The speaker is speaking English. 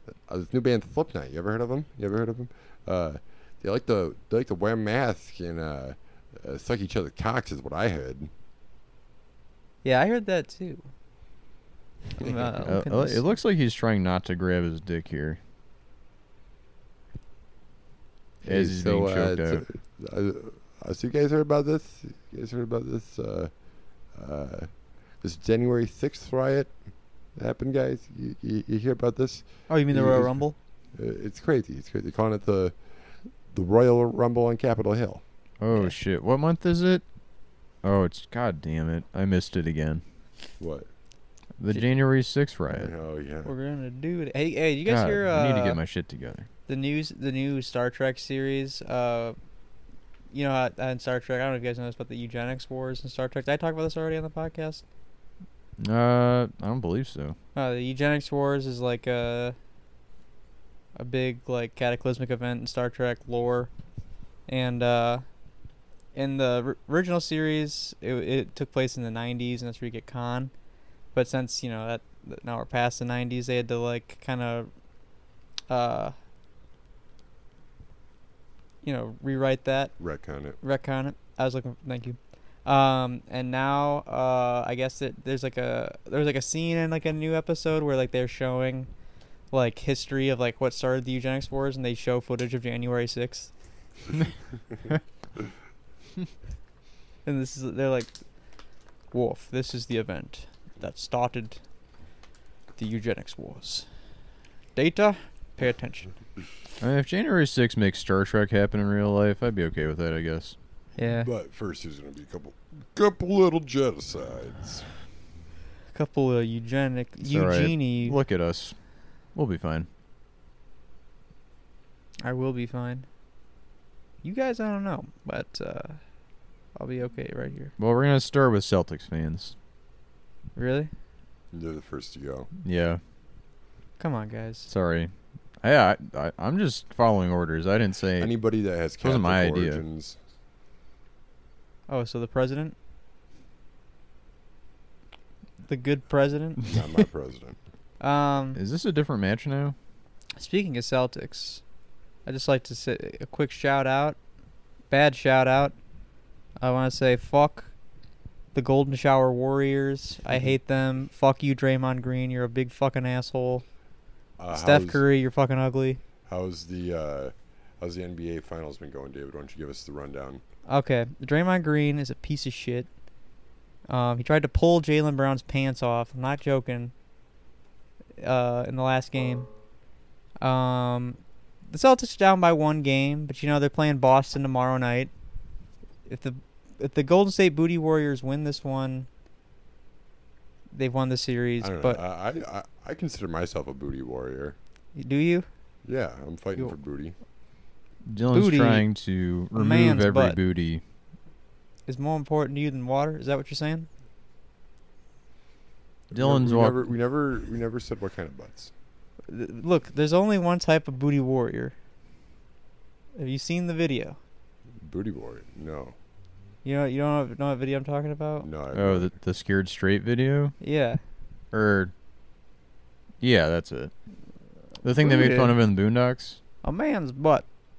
uh, this new band Slipknot. You ever heard of them? You ever heard of them? Uh, they like to they like to wear masks and uh, uh, suck each other's cocks is what I heard. Yeah, I heard that too. I'm, uh, Uh, looking uh, this- it looks like he's trying not to grab his dick here. As he's so, being choked uh, out. so, uh, uh, so you guys heard about this? You guys heard about this? Uh, uh, this January sixth riot that happened, guys. You, you, you hear about this? oh, you mean the it Royal is- Rumble? Uh, it's crazy. It's crazy. They're calling it the the Royal Rumble on Capitol Hill. Oh shit! What month is it? Oh, it's god damn it! I missed it again. What? The J- January 6th riot. Oh yeah. We're gonna do it. Hey, hey, you guys God, hear? I need to uh, get my shit together. the news the new Star Trek series. Uh, you know, uh, in Star Trek, I don't know if you guys know this, but the eugenics wars in Star Trek. Did I talk about this already on the podcast? Uh, I don't believe so. Uh, the eugenics wars is like a a big like cataclysmic event in Star Trek lore, and uh, in the r- original series, it, it took place in the '90s, and that's where you get Khan. But since you know that that now we're past the 90s they had to like kind of uh you know rewrite that Retcon it. retcon it i was looking thank you um and now uh i guess that there's like a there's like a scene in like a new episode where like they're showing like history of like what started the eugenics wars and they show footage of january 6th and this is they're like wolf this is the event that started the eugenics wars data pay attention I mean, if January 6th makes Star Trek happen in real life, I'd be okay with that, I guess. yeah But first, there's going to be a couple, couple little genocides. a couple of eugenic It's all right. eugenie Look at us. We'll be fine. I will be fine. You guys, I don't know, but uh, I'll be okay right here. Well, we're going to start with Celtics fans. Really? They're the first to go. Yeah, Come on, guys. sorry. Yeah, I, I, I'm just following orders. I didn't say. Anybody that has Catholic Wasn't my idea. origins, Oh, so the president? The good president? not my president. Um, Is this a different match now? speaking of Celtics, I just like to say a quick shout out, bad shout out. I want to say fuck the Golden Shower Warriors. I hate them. Fuck you, Draymond Green. You're a big fucking asshole. Uh, Steph how's- Curry, you're fucking ugly. How's the uh, how's the NBA Finals been going, David? Why don't you give us the rundown? Okay, Draymond Green is a piece of shit. Um, he tried to pull Jalen Brown's pants off. I'm not joking. Uh, in the last game, um, the Celtics are down by one game, but you know they're playing Boston tomorrow night. If the if the Golden State Booty Warriors win this one, they've won the series. I don't know. But I, I- I I consider myself a booty warrior. do you? Yeah, I'm fighting Yo. for booty. Dylan's Booty, trying to a remove man's every butt. booty. Is more important to you than water? Is that what you're saying? Dylan's we walk- never, we never we never said what kind of butts. Th- Look, there's only one type of booty warrior. Have you seen the video? Booty warrior? No, You know, you don't know, know what video I'm talking about? no. I Oh, the, the scared straight video? Yeah, Or. Yeah, that's it. The thing they made fun of in the Boondocks? a man's butt